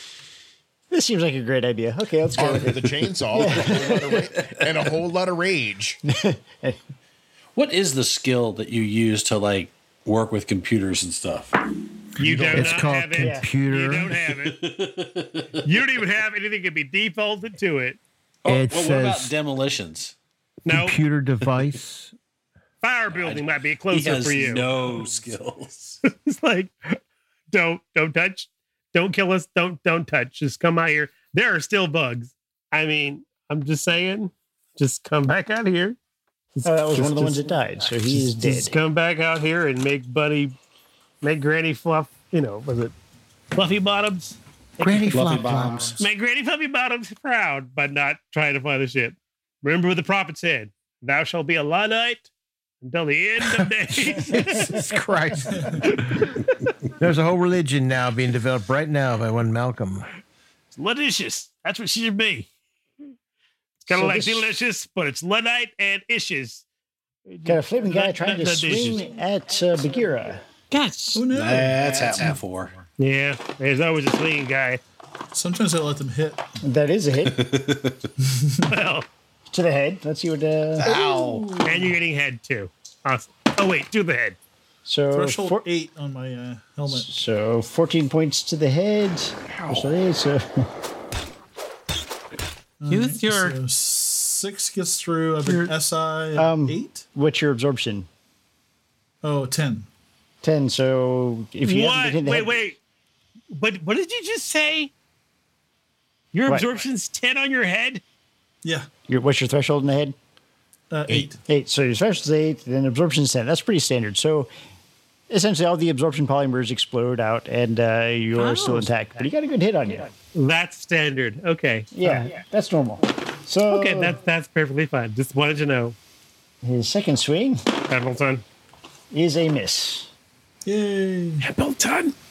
This seems like a great idea. Okay, let's go. Armed with a chainsaw and a whole lot of rage. What is the skill that you use to like work with computers and stuff? You do It's not called have it. You computer. don't have it. you don't even have anything that can be defaulted to it. It Oh, Well, what about says demolitions? No computer device. fire building might be He closer has for you. no skills. it's like don't don't touch don't kill us don't don't touch just come out here there are still bugs i mean i'm just saying just come back out here Just- Oh, that was just- one of the ones just- that died, so he is dead. just come back out here and make buddy make granny fluff you know was it fluffy bottoms Granny Fluffy flop bombs. make granny fluffy bottoms proud by not trying to find a ship remember what the prophet said thou shalt be a luddite until the end of days Jesus Christ. There's a whole religion now being developed right now by one Malcolm. Ludicious. That's what she should be. It's kind of So like this- delicious, but it's Luddite and ishes. Got a flipping guy Not- trying to not dishes. swing at uh, Bagheera. Gosh. Oh no! That's happened before. Yeah, there's always a swinging guy. Sometimes I let them hit. That is a hit Well, to the head. Let's see what. Uh, Ow. and you're getting head too. Awesome. Oh wait, do the head. so Threshold four, eight on my uh, helmet. so fourteen points to the head. So there's uh, Use your So six gets through. I've been SI at Um, eight. what's your absorption? Oh, 10. Ten. So if you haven't what? been hit in Wait, the head, wait. But what did you just say? Your Right. absorption's ten on your head. Yeah, your, what's your threshold in the head? uh, eight. Eight. So your specialist is eight, then absorption is ten. That's pretty standard. So essentially, all the absorption polymers explode out, and uh, you're Oh. still intact. But you got a good hit on you. That's standard. Okay. Yeah, that's normal. So Okay, that's that's perfectly fine. Just wanted to know, his second swing Pendleton. is a miss. Yay. Pendleton.